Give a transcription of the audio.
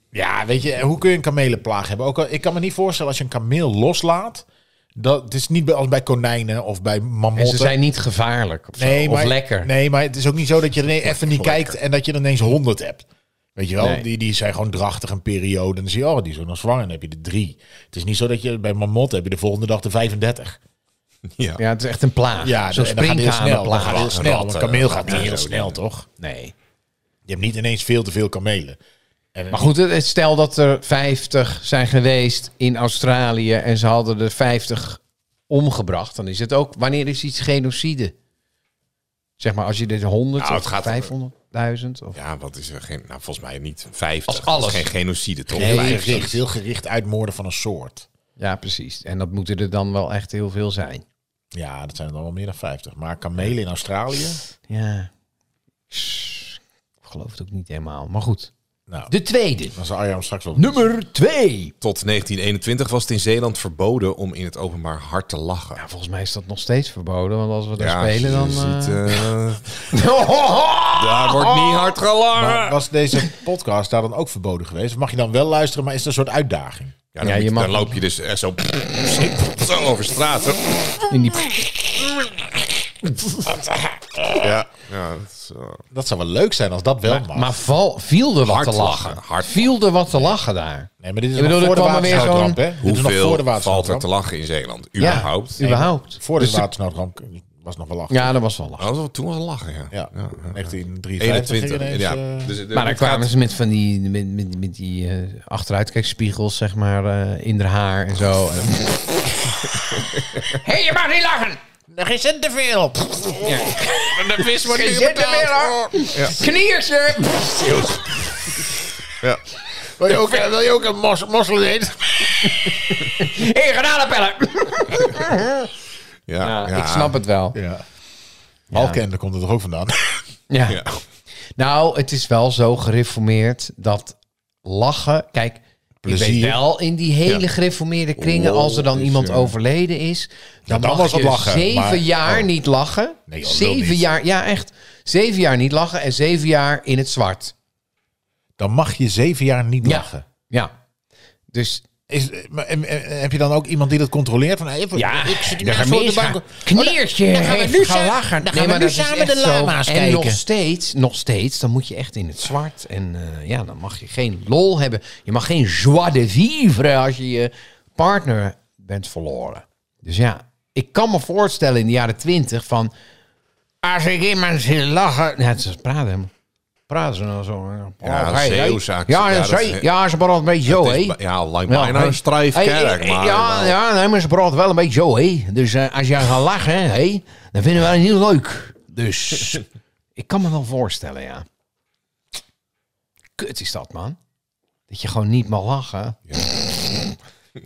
Ja, weet je, hoe kun je een kamelenplaag hebben? Ook al, ik kan me niet voorstellen als je een kameel loslaat. Dat, het is niet bij- als bij konijnen of bij En ze mammotten. zijn niet gevaarlijk of, zo, of lekker. Nee, maar het is ook niet zo dat je er even niet kijkt en dat je er ineens 100 hebt. Weet je wel, Nee. die, die zijn gewoon drachtig een periode. En dan zie je, oh, die is nog zwanger. En dan heb je er drie. Het is niet zo dat je bij mammotten heb je de volgende dag de 35. ja. Ja, het is echt een plaag. Ja, Zo'n en dan gaat het heel snel. Dan gaat het heel springhanenplaag. snel. want Een kameel eh, gaat niet heel ratten, snel, toch? Nee. Je hebt niet ineens veel te veel kamelen. En, Maar goed, het- stel dat er 50 zijn geweest in Australië en ze hadden er 50 omgebracht. Dan is het ook, wanneer is iets genocide? Zeg maar, als je dit 100 Nou, het of gaat- 500.000 of... Ja, wat is er geen... Nou, volgens mij niet 50. Als alles. Dat is geen genocide, toch? eh, heel, 50. gericht, heel gericht uitmoorden van een soort. Ja, precies. En dat moeten er dan wel echt heel veel zijn. Ja, dat zijn er dan wel meer dan 50. Maar kamelen in Australië? Ja. Ik geloof het ook niet helemaal, maar goed. Nou, De tweede. dan zal Arjan straks wel... Nummer twee. Tot 1921 was het in Zeeland verboden om in het openbaar hard te lachen. Ja, volgens mij is dat nog steeds verboden, want als we daar Ja, spelen je dan... ziet, eh, Oh, eh, daar wordt niet hard gelachen. Maar was deze podcast daar dan ook verboden geweest? Of mag je dan wel luisteren, maar is het een soort uitdaging? Ja, dan, Ja, moet- je mag- dan loop je dus eh, zo, zo over straat. zo. in die... Ja, ja dat is, eh, Dat zou wel leuk zijn als dat wel mag. Maar val, viel er wat Hard te lachen. lachen, hard viel er wat te lachen daar. nee, maar dit is Ik nog bedoel, voor er de kwam er weer watersnoodramp, zo'n- hè? Dit is nog voor de hoeveel valt er watersnoodramp. te lachen in Zeeland? Ja, Überhaupt? Ja, überhaupt. Voor de Dus- watersnoodramp was nog wel lachen. Ja, dat was wel lachen. Oh, toen was het lachen, ja. Ja, 1953 21, ineens, ja. eh, Dus, eh, Maar dan het gaat- kwamen ze met van die, met, met, met die eh, achteruitkijkspiegels, zeg maar, eh, in haar haar en zo. En- Hé, je mag niet lachen! Er is het te veel. Je zit er weer aan! Kniersen! Ja. Wil je ook, wil je ook een mos, mossel eten? In granalenpellen! Ja, Ja, ja. ik snap het wel. Ja. Malkende komt er toch ook vandaan? Ja. Ja. Nou, het is wel zo gereformeerd dat lachen. Kijk, ik Plezier. Oh, weet wel in die hele gereformeerde kringen, als er dan is, iemand ja. overleden is, dan, dan mag was het je lachen, zeven maar- jaar oh. niet lachen. Nee, joh, lul zeven niet. jaar, ja echt. Zeven jaar niet lachen en zeven jaar in het zwart. Dan mag je zeven jaar niet Ja. lachen. Ja. Dus Is, maar, en- en- en heb je dan ook iemand die dat controleert? Van, hey, ja, ik zit hier de naast zo op de bank. gemeenschap. Kneertje dan gaan we heeft nu gaan sa- lachen. dan gaan we maar nu dat is samen de echt zo. lama's en kijken. nog steeds, nog steeds, dan moet je echt in het zwart. En eh, ja, dan mag je geen lol hebben. Je mag geen joie de vivre als je je partner bent verloren. Dus ja, ik kan me voorstellen in de jaren twintig van... Als ik iemand zie lachen... Nou, ze praten helemaal. Praten ze nou zo. Ja, Oh, dat is hey, hey. Zeeuwzaak. Ja, Ja, dat dat is- is- ja, ze praten een beetje zo, Het is Oh, hé. ba- Ja, lijkt mij nou hey. een strijf Hey, kerk, eh, maar... ja, ja nee, maar ze praten wel een beetje zo, hé. Dus eh, als jij gaat lachen, hé, dan vinden we het niet leuk. Dus ik kan me wel voorstellen, ja. Kut is dat, man. Dat je gewoon niet mag lachen. Ja.